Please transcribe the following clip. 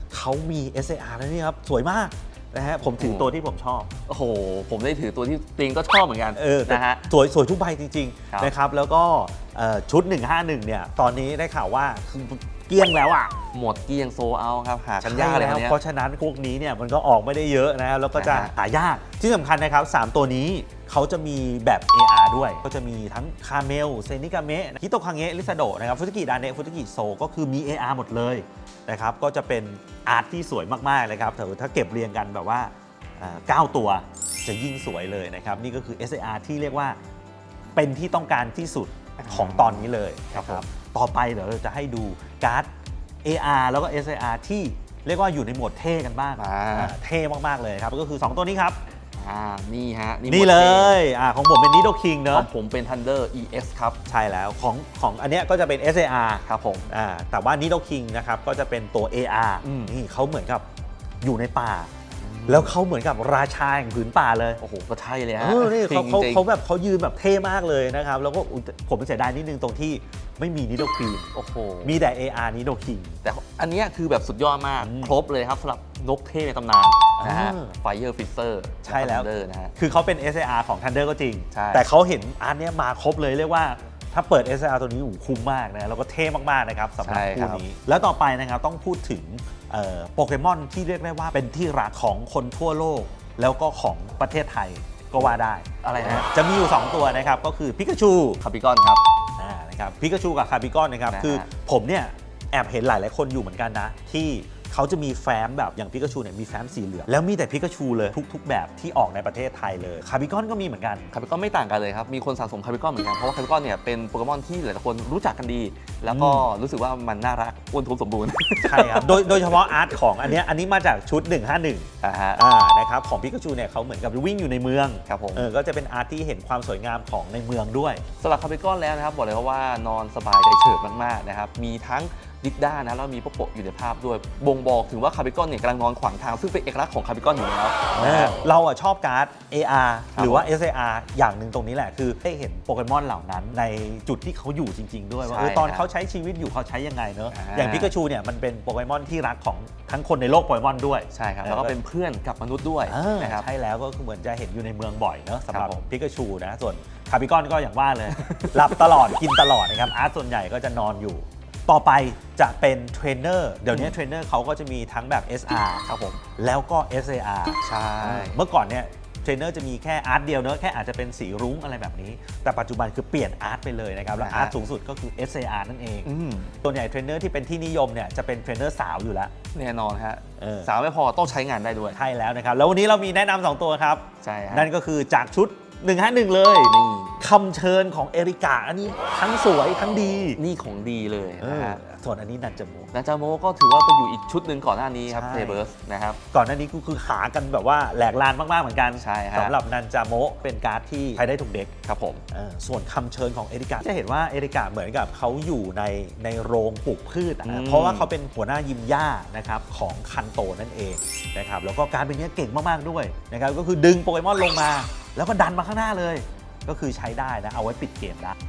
เขามี SAR แล้วนี่ครับ สวยมาก นะฮะผมถือตัวที่ผมชอบ โอ้โห ผมได้ถือตัวที่ตัวเองก็ชอบเหมือนกันเออแต่นะฮะ สวยสวยทุกใบจริง ครับ ๆ นะครับ แล้วก็เอ่อชุด 151 เนี่ย ตอนนี้ได้ข่าวว่าคือ เกลี้ยงแล้วอะ หมดเกลี้ยงโซเอาครับหากันใช่ยากเลยแล้วคนเนี้ยเพราะฉะนั้นพวกนี้เนี่ยมันก็ออกไม่ได้เยอะนะครับแล้วก็จะนะฮะหายากที่สำคัญนะครับ 3 ตัวนี้เขาจะมีแบบ AR ด้วย ก็จะมีทั้งคาเมลเซนิกาเมะฮิโตคังเงะลิซาโดะนะครับฟุตกิดาเนะฟุตกิโซก็คือมี AR หมดเลยนะครับก็จะเป็นอาร์ตที่สวยมากๆเลยครับแต่ถ้าเก็บเรียงกันแบบว่าเอ่อ9ตัวจะยิ่งสวยเลยนะครับนี่ก็คือ SAR ที่เรียกว่าเป็นที่ต้องการที่สุดของตอนนี้เลยครับผมต่อไปเดี๋ยวเราจะให้ดูการ์ด AR แล้วก็ SAR ที่เรียกว่าอยู่ในโหมดเท่กันบ้างอ่า อ่าเท่มากๆเลยครับ ก็คือ 2 ตัวนี้ครับ อ่านี่ฮะนี่เลยอ่าของผมเป็น Nido King ขเนออะงผมเป็น Thunder EX ครับ ใช่แล้วของของอันเนี้ยก็จะเป็น SAR ครับผม อ่าแต่ว่า Nido King นะครับก็จะเป็นตัว AR อืม นี่เขาเหมือนกับอยู่ในป่า แล้วเขาเหมือนกับราชาแห่งผืนป่าเลยโอ้โหก็ใช่เลยเอฮะอนี่เขาเขาจริงๆเขาแบบเขายืนแบบเท่มากเลยนะครับ แล้วก็อุ๊ยผมเสียดายนิดนึงตรงที่ไม่มี Nido Queen โอ้โห มีแต่ AR Nido King แต่อันเนี้ยคือแบบสุดยอดมาก อืมครบเลยครับสำหรับนกเทพในตำนานนะฮะ อ่า Fire Freezer ใช่แล้วเดอร์นะฮะ คือเขาเป็น SAR ของ Thunder ก็จริง ใช่ แต่เขาเห็นอาร์ตเนี้ยมาครบเลยเรียกว่า ถ้าเปิด SAR ตัวนี้โอ้โหคุ้มมากนะแล้วก็เท่มาก ๆ นะครับสำหรับใช่ครัคู่บ นี้ แล้วต่อไปนะครับต้องพูดถึงเอ่อโปเกมอนที่เรียกได้ว่าเป็นที่รักของคนทั่วโลก แล้วก็ของประเทศไทยก็ว่าได้อะไรนะจะมีอยู่ 2 ตัวนะครับก็คือพิกาชูคาปิกอนครับ อ่านะครับพิกาชูกับคาบิกอนนะครับ นะฮะ คือผมเนี่ยแอบเห็นหลายๆคนอยู่เหมือนกันนะ ที่ เขาจะมีแฟ้มแบบอย่างพิกาชูเนี่ยมีแฟ้มสีเหลืองแล้วมีแต่พิกาชูเลยทุก ๆ แบบที่ออกในประเทศไทยเลยคาบิกอนก็มีเหมือนกัน คาปิกอนไม่ต่างกันเลยครับ มีคนสะสมคาปิกอนเหมือนกัน เพราะว่าคาปิกอนเนี่ยเป็นโปเกมอนที่หลายๆคนรู้จักกันดี แล้วก็รู้สึกว่ามันน่ารักอ้วนทุมสมบูรณ์ ใช่ครับ โดยโดยเฉพาะอาร์ตของอันเนี้ยอันนี้มาจากชุด 151อ่าฮะ อ่านะครับของพิกาชูเนี่ยเขาเหมือนกับวิ่งอยู่ในเมืองครับผม เออก็จะเป็นอาร์ตที่เห็นความสวยงามของในเมืองด้วย สำหรับคาปิกอนแล้วนะครับบอกเลยว่านอนสบายใจเฉิบมากๆนะครับ มีทั้ง ดิกด้านะแล้วมีโปโปะอยู่ในภาพด้วยบ่งบอกถึงว่าคาปิกอนเนี่ยกำลังนอนขวางทางซึ่งเป็นเอกลักษณ์ของคาปิกอนอยู่แล้วนะฮะเราอะชอบการ์ด AR ครับหรือว่า SAR อย่างหนึ่งตรงนี้แหละคือได้เห็นโปเกมอนเหล่านั้น ในจุดที่เขาอยู่จริง ๆ ด้วยว่าใช่เออตอนครับเขาใช้ชีวิตอยู่เขาใช้ยังไงเนอะอ่า อย่างพิกาชูเนี่ยมันเป็นโปเกมอนที่รักของทั้งคนในโลกโปเกมอนด้วย ใช่ครับแล้วก็เป็นเพื่อนกับมนุษย์ด้วยเออนะครับ ใช่แล้วก็คือเหมือนจะเห็นอยู่ในเมืองบ่อยเนอะสำหรับครับผม พิกาชูนะ ส่วนคาบิกอนก็อย่างว่าเลย หลับตลอดกินตลอดนะครับอาร์ตส่วนใหญ่ก็จะนอนอยู่ ต่อไปจะเป็นเทรนเนอร์เดี๋ยวนี้เทรนเนอร์เขาก็จะมีทั้งแบบ SR ครับผมแล้วก็ SAR ใช่ เมื่อก่อนเนี่ยเทรนเนอร์จะมีแค่อาร์ตเดียวเนอะแค่อาจจะเป็นสีรุ้งอะไรแบบนี้ แต่ปัจจุบันคือเปลี่ยนอาร์ตไปเลยนะครับแล้วนะฮะอาร์ตสูงสุดก็คือ SAR นั่นเองอืมตัวใหญ่เทรนเนอร์ที่เป็นที่นิยมเนี่ยจะเป็นเทรนเนอร์สาวอยู่แล้ว แน่นอนฮะเออสาวไม่พอต้องใช้งานได้ด้วยใช่แล้วนะครับแล้ววันนี้เรามีแนะนำสองตัวครับใช่ฮะนั่นก็คือจากชุด151เลยนี่ คำเชิญของเอริกาอันนี้ทั้งสวยทั้งดีนี่ของดีเลยเอนะอฮะส่วนอันนี้นันจมูนาจาโมก็ถือว่าเป็นอยู่อีกชุดหนึ่งก่อนหน้านี้ครับใช่ เทเบิร์สนะครับ ก่อนหน้านี้ก็คือหากันแบบว่าแหลกลานมาก ๆ เหมือนกันใช่ฮะ สำหรับนันจาโมะเป็นการ์ดที่ใช้ได้ถูกเด็ก ครับผม เออส่วนคำเชิญของเอริกาจะเห็นว่าเอริกาเหมือนกับเขาอยู่ในในโรงปลูกพืชอะอืม เพราะว่าเขาเป็นหัวหน้ายิมหญ้านะครับของคันโตนั่นเองนะครับแล้วก็การเป็นเนี้ยเก่งมาก ๆ ด้วยนะครับก็คือดึงโปเกมอนลงมา แล้วก็ดันมาข้างหน้าเลย ก็คือใช้ได้นะ เอาไว้ปิดเกมได้